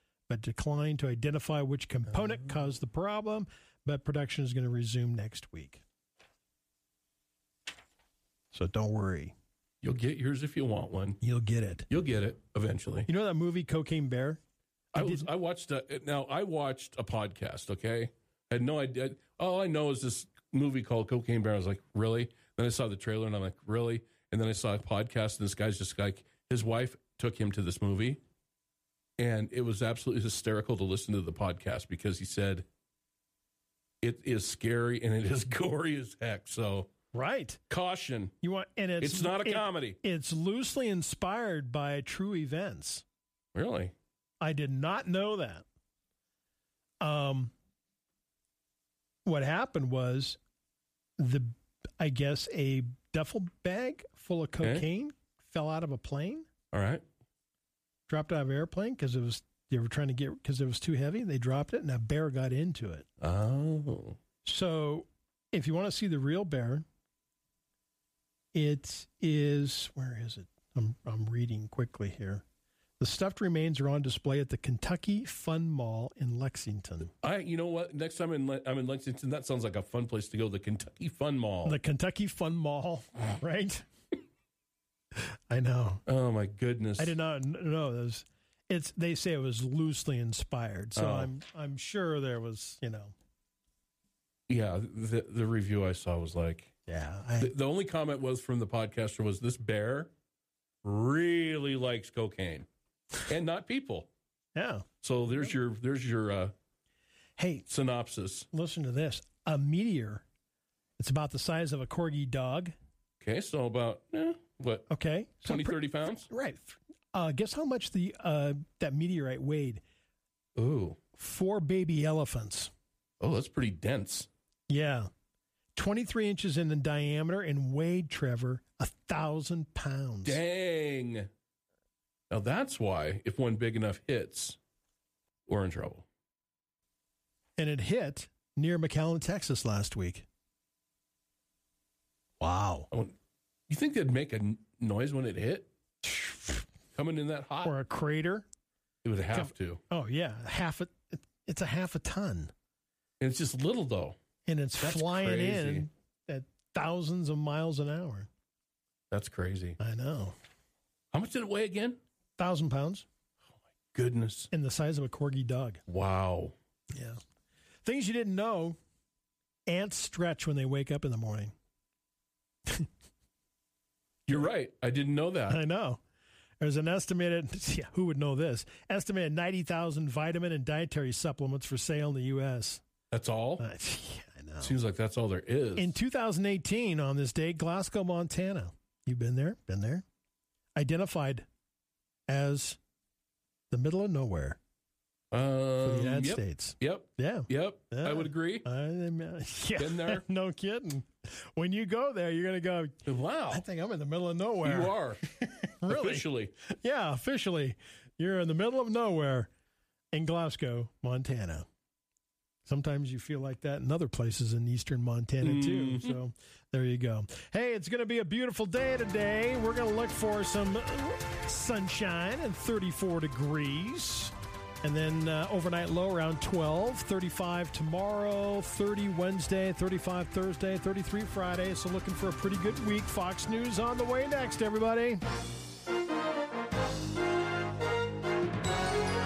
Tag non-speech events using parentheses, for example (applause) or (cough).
but declined to identify which component Uh-huh. caused the problem. But production is going to resume next week. So don't worry. You'll get yours if you want one. You'll get it. You'll get it eventually. You know that movie Cocaine Bear? I was I watched a, now I watched a podcast. Okay, I had no idea. All I know is this movie called Cocaine Bear. I was like, really? Then I saw the trailer and I'm like, really? And then I saw a podcast and this guy's just like his wife took him to this movie, and it was absolutely hysterical to listen to the podcast because he said it is scary and it is (laughs) gory as heck. So Right. caution. You want and it's It's, not a it- comedy, It's loosely inspired by true events. really. I did not know that. um, what happened was the I guess a duffel bag full of Okay. cocaine fell out of a plane, All right. dropped out of an airplane because it was they were trying to get because it was too heavy. They dropped it and a bear got into it. Oh. So if you want to see the real bear, it is where is it? I'm I'm reading quickly here. The stuffed remains are on display at the Kentucky Fun Mall in Lexington. I, you know what? Next time in Le- I'm in Lexington, that sounds like a fun place to go. The Kentucky Fun Mall. The Kentucky Fun Mall, (laughs) right? I know. oh my goodness! I did not kn- know those. It's they say it was loosely inspired, so Oh. I'm I'm sure there was you know Yeah, the the review I saw was like yeah the, I, the only comment was from the podcaster was this bear really likes cocaine and not people. yeah. So there's your there's your uh, Hey, synopsis. listen to this. A meteor. It's about the size of a corgi dog. Okay, so about eh, what Okay, so 20, pre- 30 pounds? right. Uh, guess how much the uh, that meteorite weighed? Ooh, Four baby elephants. oh, that's pretty dense. Yeah, twenty three inches in diameter and weighed Trevor a thousand pounds. Dang. Now that's why if one big enough hits, we're in trouble. and it hit near McAllen, Texas last week. Wow. I went, you think they'd make a n- noise when it hit? Coming in that hot? Or a crater. it would have to. Oh yeah, half a it's a half a ton And it's just little though. and it's That's flying crazy. in at thousands of miles an hour. That's crazy. I know. How much did it weigh again? 1000 pounds Goodness. and the size of a corgi dog. Wow. Yeah. Things you didn't know. Ants stretch when they wake up in the morning. You're right. I didn't know that. I know. There's an estimated, (laughs) yeah, who would know this? Estimated 90,000 vitamin and dietary supplements for sale in the U.S. That's all. Uh, (laughs) yeah, I know. Seems like that's all there is. In 2018, on this day, Glasgow, Montana, you've been there, been there, identified as the middle of nowhere for the Um, United yep, States. yep. Yeah. Yep. Yeah. I would agree. I, am- (laughs) yeah. Been there. no kidding. When you go there, you're going to go, Wow. I think I'm in the middle of nowhere. Oh. You are. (laughs) Really? Officially. Yeah, officially, you're in the middle of nowhere in Glasgow, Montana. Sometimes you feel like that in other places in eastern Montana, too. Mhm. So there you go. Hey, it's going to be a beautiful day today. We're going to look for some sunshine and 34 degrees. And then uh, overnight low around 12, 35 tomorrow, 30 Wednesday, 35 Thursday, 33 Friday. So looking for a pretty good week. Fox News on the way next, everybody.